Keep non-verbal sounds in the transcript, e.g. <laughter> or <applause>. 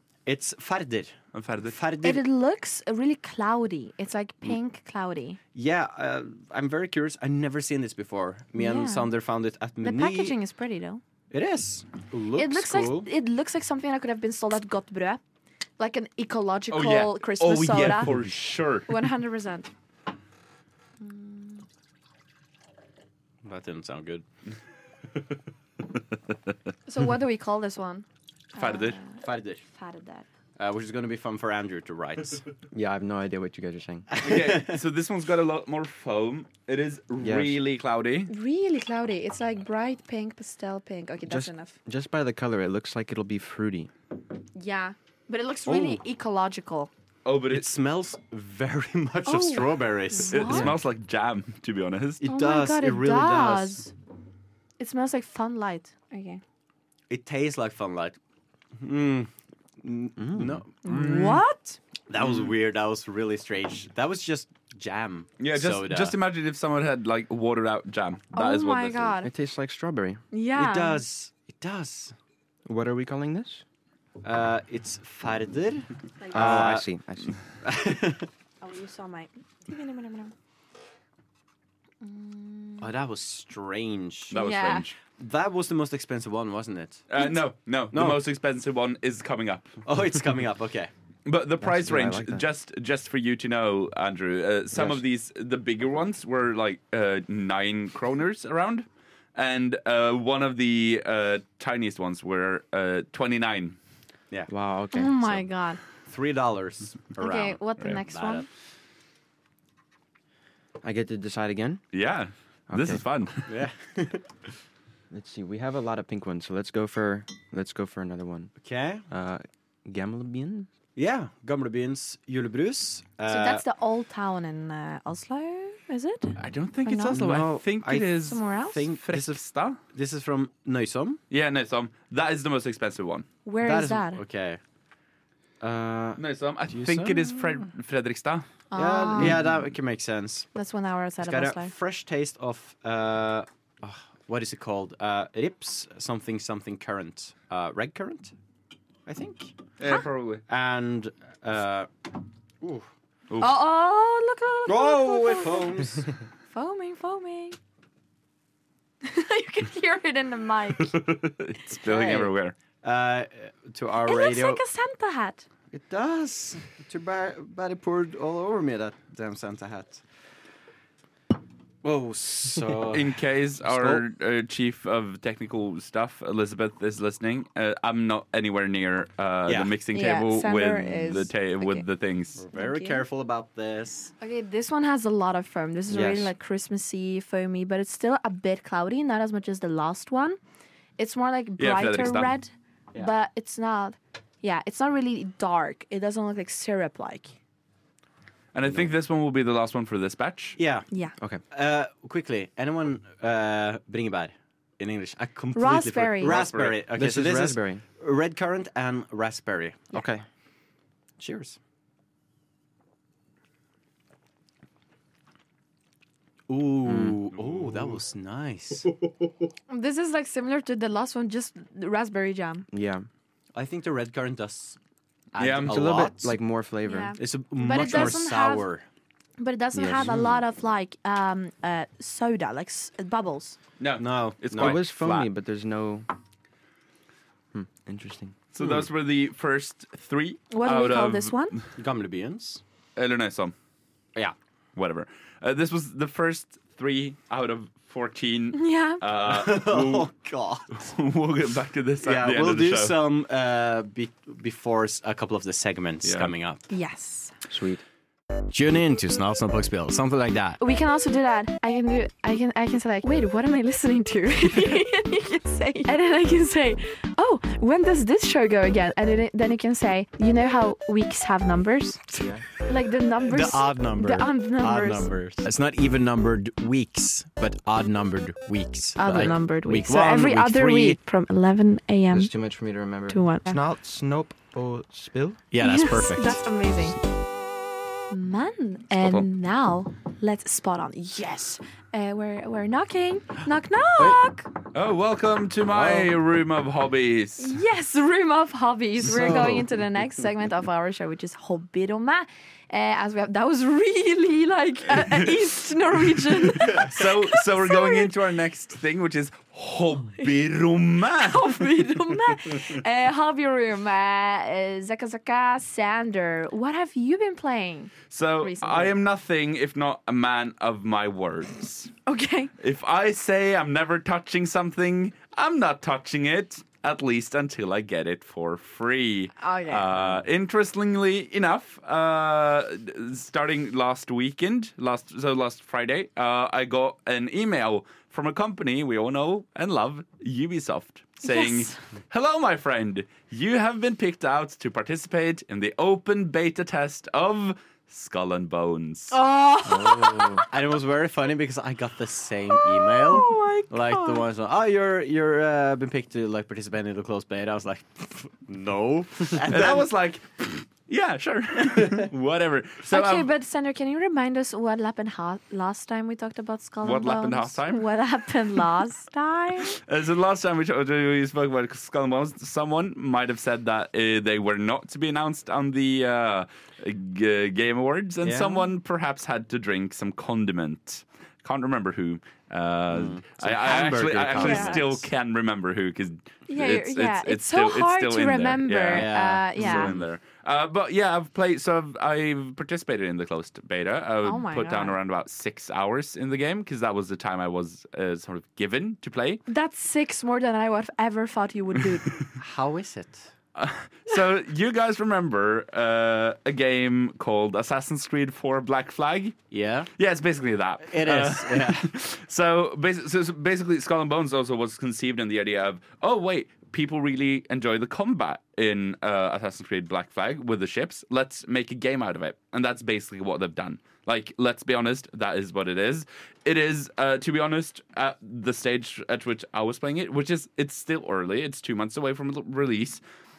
It's Ferder. I'm ferdig. it, Ferder. it looks really cloudy. It's like Mm. pink cloudy. Yeah, uh, I'm very curious. I've never seen this before. Me and Yeah. Sander found it at The Meny. packaging is pretty though. It is. Looks it looks cool. like it looks like something that could have been sold at Gottbrød, like an ecological Oh yeah. Christmas oh yeah, soda. for sure. One hundred percent. That didn't sound good. So what do we call this one? Uh, Ferdig. Ferder. Ferdar. Uh, which is going to be fun for Andrew to write. <laughs> yeah, I have no idea what you guys are saying. okay, so this one's got a lot more foam. It is Yes. really cloudy. Really cloudy. It's like bright pink, pastel pink. Okay, that's Just- enough. Just by the color, it looks like it'll be fruity. Yeah, but it looks really ecological. Oh, but it it's smells very <laughs> much Oh. of strawberries. it What? smells like jam, to be honest. It oh does. my god, it, really does. It smells like fun light. Okay. It tastes like fun light. Mm. N- No, Mm. Mm. What? that was weird. That was really strange. That was just jam. Yeah, just soda. just imagine if someone had like watered out jam. That oh is what my this is. god. It tastes like strawberry. yeah. It does. It does. What are we calling this? Uh, it's farder. Oh, I Uh, see. I see. Oh, you saw my. Oh, that was strange. That was Yeah. strange. That was the most expensive one, wasn't <laughs> it? Uh, no, no, No. The most expensive one is coming up. Oh, it's coming up. Okay. But the price good, I range, like that. just just for you to know, Andrew, uh, some Yes. of these, the bigger ones were like uh, nine kroners around, and uh, one of the uh, tiniest ones were uh, twenty nine. Yeah. Wow. Okay. Oh my god. Three <laughs> dollars. Okay, what the next That one? I get to decide again. Yeah, this Okay. is fun. Yeah. Let's see. We have a lot of pink ones, so let's go for let's go for another one. <laughs> Okay. Uh, Gamlebian. Yeah. Gamlebyens julebrus. Uh, So that's the old town in uh, Oslo. is it? I don't think Or it's not? Oslo. No, I think I it is Somewhere else? think this is Frekstad. this is from Nøysom. Yeah, Nøysom. That is the most expensive one. Where is that? Okay. Uh, Nøysom. I you think say? it is Fred- Fredrikstad. Ah, yeah, yeah, that can make sense. That's one hour outside It's of got Oslo. a fresh taste of uh, oh, what is it called? Uh, rips something something current, uh, red current, I think. Yeah, probably. And uh, Oh, oh, look, look, look, look, look, oh, it look. <laughs> foams. foaming, foaming. <laughs> you can hear it in the <laughs> mic. <laughs> It it's spilling Hey. everywhere. uh, to our looks radio, like a Santa hat. it does. Too bad, bad it poured all over me that damn Santa hat. <laughs> Whoa, so In case our uh, chief of technical stuff, Elizabeth, is listening, uh, I'm not anywhere near uh, Yeah. the mixing Yeah, table Sander with is- the ta- okay. with the things. very Thank you. careful about this. Okay, this one has a lot of foam. This is really Yes. like Christmassy, foamy, but it's still a bit cloudy, not as much as the last one. It's more like Yeah, brighter Fredrikstad. red, but it's not. Yeah, it's not really dark. It doesn't look like syrup like. And I think this one will be the last one for this batch. Yeah. Yeah. Okay. Uh, quickly, anyone uh, bringebær in English? I completely forgot- Raspberry. Raspberry. Okay, This so is this raspberry. is red currant and raspberry. Okay. Cheers. Ooh, oh, that was nice. This is like similar to the last one, just raspberry jam. Yeah. I think the red currant does add Yeah, a, it's It's a little lot. bit like more flavor. Yeah. it's a it much more doesn't have- sour. But it doesn't Yes. have a lot of like um, uh, soda, like s- uh, bubbles. No, No, it's no. quite It was foamy, flat. but there's no. Hmm, interesting. So those were the first three. What do out we call of, this one? <laughs> Gamle byens. Eller nei, some. Yeah. whatever. Uh, this was the first three out of 14. Yeah. Uh, we'll, <laughs> <laughs> Oh God. we'll get back to this at Yeah, the end we'll of the do show. some uh, be- before s- a couple of the segments Yeah. coming up. yes. Sweet. Tune in to Snarl Snarl something like that. We can also do that. I can do. I can. I can say like, wait, what am I listening to? <laughs> and you can say, and then I can say, oh, when does this show go again? And then, it- then you can say, you know how weeks have numbers, Yeah. like the numbers, The odd number. the odd numbers, numbers. It's not even numbered weeks, but odd numbered weeks. other Like numbered week weeks. so one, every week other three. week from 11 a.m. There's too much for me to remember. to one. Snalt, snope, or spill? Yeah, that's Yes, perfect. <laughs> That's amazing. Man, and now let's spot on. Yes, uh, we're we're knocking, knock knock. Oh, welcome to my room of hobbies. Yes, room of hobbies. We're So- going into the next segment of our show, which is Hobbyrommet. Uh, as we have, that was really like a, <laughs> a East Norwegian. So, so we're going into our next thing, which is hobbyrommet. Oh, Hobbyrommet. Uh, Hobbyrommet. Uh, Zaka Zaka Sander. What have you been playing? So Recently. I am nothing if not a man of my words. Okay. If I say I'm never touching something, I'm not touching it, at least until I get it for free. Oh, yeah. Uh, interestingly enough, uh, d- starting last weekend, last so last Friday, uh, I got an email from a company we all know and love, Ubisoft, saying, Yes. "Hello, my friend. You have been picked out to participate in the open beta test of." Skull and Bones. <laughs> Oh, and it was very funny because I got the same email. Oh my Like God. the ones on, oh, you're you're uh, been picked to like participate in the closed beta. I was like, <laughs> <laughs> no. And And I was like, <laughs> yeah, sure. <laughs> Whatever. So okay, um, but Sander, can you remind us what happened ha- last time we talked about Skull What and happened Bones? last time? What happened <laughs> last time? uh, so the last time we, talked- we spoke about Skull and Bones, someone might have said that uh, they were not to be announced on the uh, g- Game Awards, and Yeah. someone perhaps had to drink some condiment. Can't remember who. Uh, I, I actually, hamburger I actually condiment. still can remember who because Yeah, it's, you're- yeah, it's, it's it's so still, hard it's still to in there. remember, Yeah. uh, yeah. Still in there. Uh, but yeah, I've played. So I've, I've participated in the closed beta. I Oh my put down God. around about six hours in the game because that was the time I was uh, sort of given to <laughs> play. That's six more than I would have ever thought you <laughs> would do. how is it? so you guys remember uh, a game called Assassin's Creed 4 Black Flag? Yeah, Yeah, it's basically that. it Uh, <laughs> is. yeah. so, basi- so so basically, Skull and Bones also was conceived in the idea of, oh wait, people really enjoy the combat in uh, Assassin's Creed Black Flag with the ships. Let's make a game out of it, and that's basically what they've done. Like, let's be honest, that is what it is. It is, uh, to be honest, at the stage at which I was playing it, which is it's still early. It's two months away from l- release.